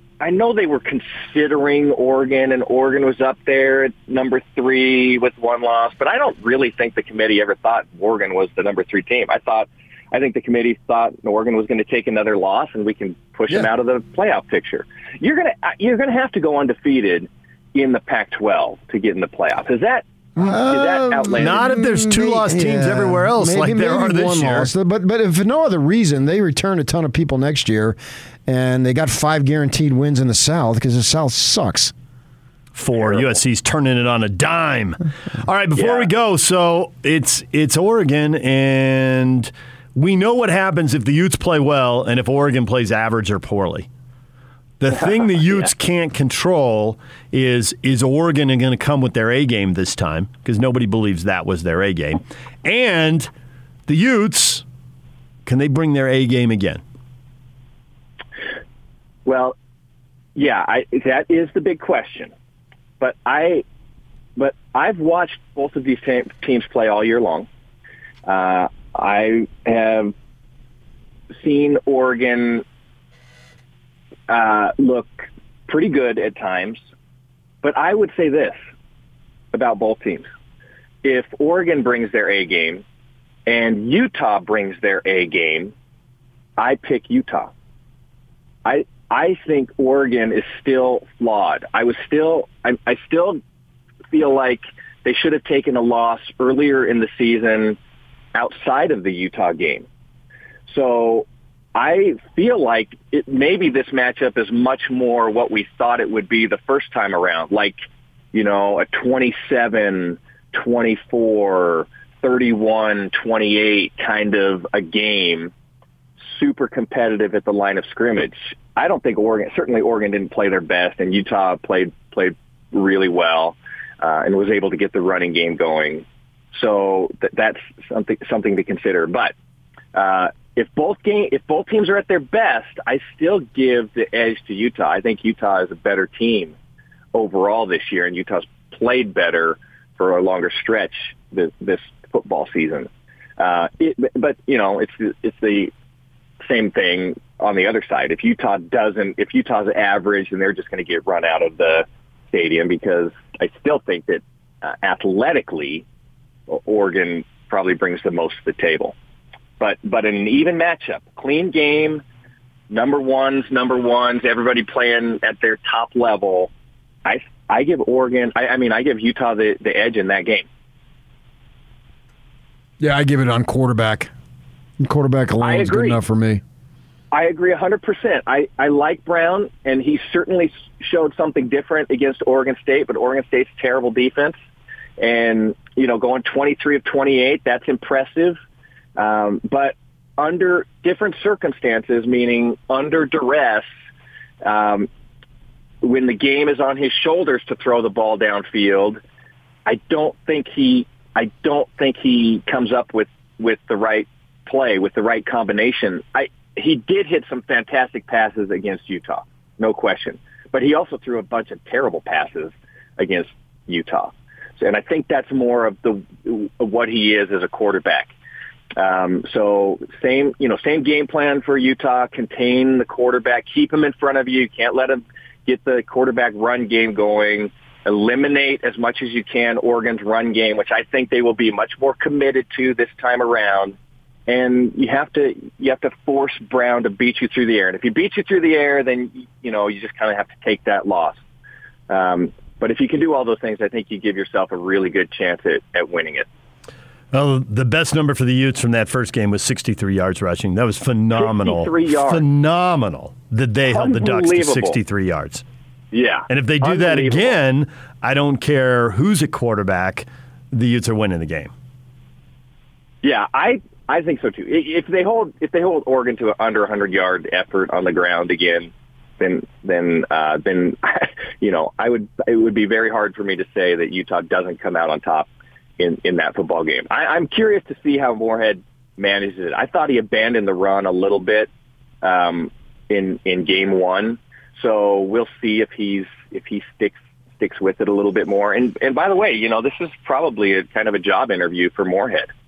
I know they were considering Oregon, and Oregon was up there at number three with one loss, but I don't really think the committee ever thought Oregon was the number three team. I thought I think the committee thought Oregon was going to take another loss and we can push yeah. them out of the playoff picture. You're going to you're going to have to go undefeated in the Pac-12 to get in the playoffs. Is that uh, not if there's two lost teams yeah, everywhere else maybe, like there are this year. Loss. But but if for no other reason, they return a ton of people next year, and they got five guaranteed wins in the South because the South sucks. Four USC's turning it on a dime. All right, before yeah. we go, so it's it's Oregon and we know what happens if the Utes play well and if Oregon plays average or poorly. The thing the Utes yeah. can't control is is Oregon going to come with their A game this time because nobody believes that was their A game, and the Utes can they bring their A game again? Well, yeah, I, that is the big question. But I, but I've watched both of these teams play all year long. Uh, I have seen Oregon uh, look pretty good at times, but I would say this about both teams. If Oregon brings their A game and Utah brings their A game, I pick Utah. I I think Oregon is still flawed. I was still I, I still feel like they should have taken a loss earlier in the season outside of the Utah game. So I feel like it, maybe this matchup is much more what we thought it would be the first time around, like, you know, a 27, 24, 31, 28 kind of a game, super competitive at the line of scrimmage. I don't think Oregon, certainly Oregon didn't play their best, and Utah played played really well uh, and was able to get the running game going. So th- that's something something to consider. But uh, if both game if both teams are at their best, I still give the edge to Utah. I think Utah is a better team overall this year, and Utah's played better for a longer stretch this, this football season. Uh, it, but you know, it's it's the same thing on the other side. If Utah doesn't, if Utah's average, then they're just going to get run out of the stadium because I still think that uh, athletically Oregon probably brings the most to the table. But but in an even matchup, clean game, number ones, number ones, everybody playing at their top level. I I give Oregon. I, I mean, I give Utah the the edge in that game. Yeah, I give it on quarterback. Quarterback alone is good enough for me. I agree 100%. I, I like Brown, and he certainly showed something different against Oregon State, but Oregon State's terrible defense. And, you know, going 23 of 28, that's impressive. Um, but under different circumstances, meaning under duress, um, when the game is on his shoulders to throw the ball downfield, I don't think he I don't think he comes up with with the right play with the right combination. I he did hit some fantastic passes against Utah, no question. But he also threw a bunch of terrible passes against Utah. So, and I think that's more of the what he is as a quarterback. Um, so same, you know, same game plan for Utah. Contain the quarterback, keep him in front of you. You can't let him get the quarterback run game going. Eliminate as much as you can Oregon's run game, which I think they will be much more committed to this time around and you have to you have to force Brown to beat you through the air. And if he beats you through the air, then you know you just kind of have to take that loss. Um, but if you can do all those things, I think you give yourself a really good chance at, at winning it. Well, the best number for the Utes from that first game was 63 yards rushing. That was phenomenal. 63 yards. Phenomenal that they held the Ducks to 63 yards. Yeah. And if they do that again, I don't care who's at quarterback, the Utes are winning the game. Yeah, I I think so too. If they hold if they hold Oregon to an under 100 yard effort on the ground again, then then uh, then you know I would it would be very hard for me to say that Utah doesn't come out on top in in that football game. I, I'm curious to see how Moorhead manages it. I thought he abandoned the run a little bit um, in in game one, so we'll see if he's if he sticks sticks with it a little bit more. And and by the way, you know this is probably a kind of a job interview for Moorhead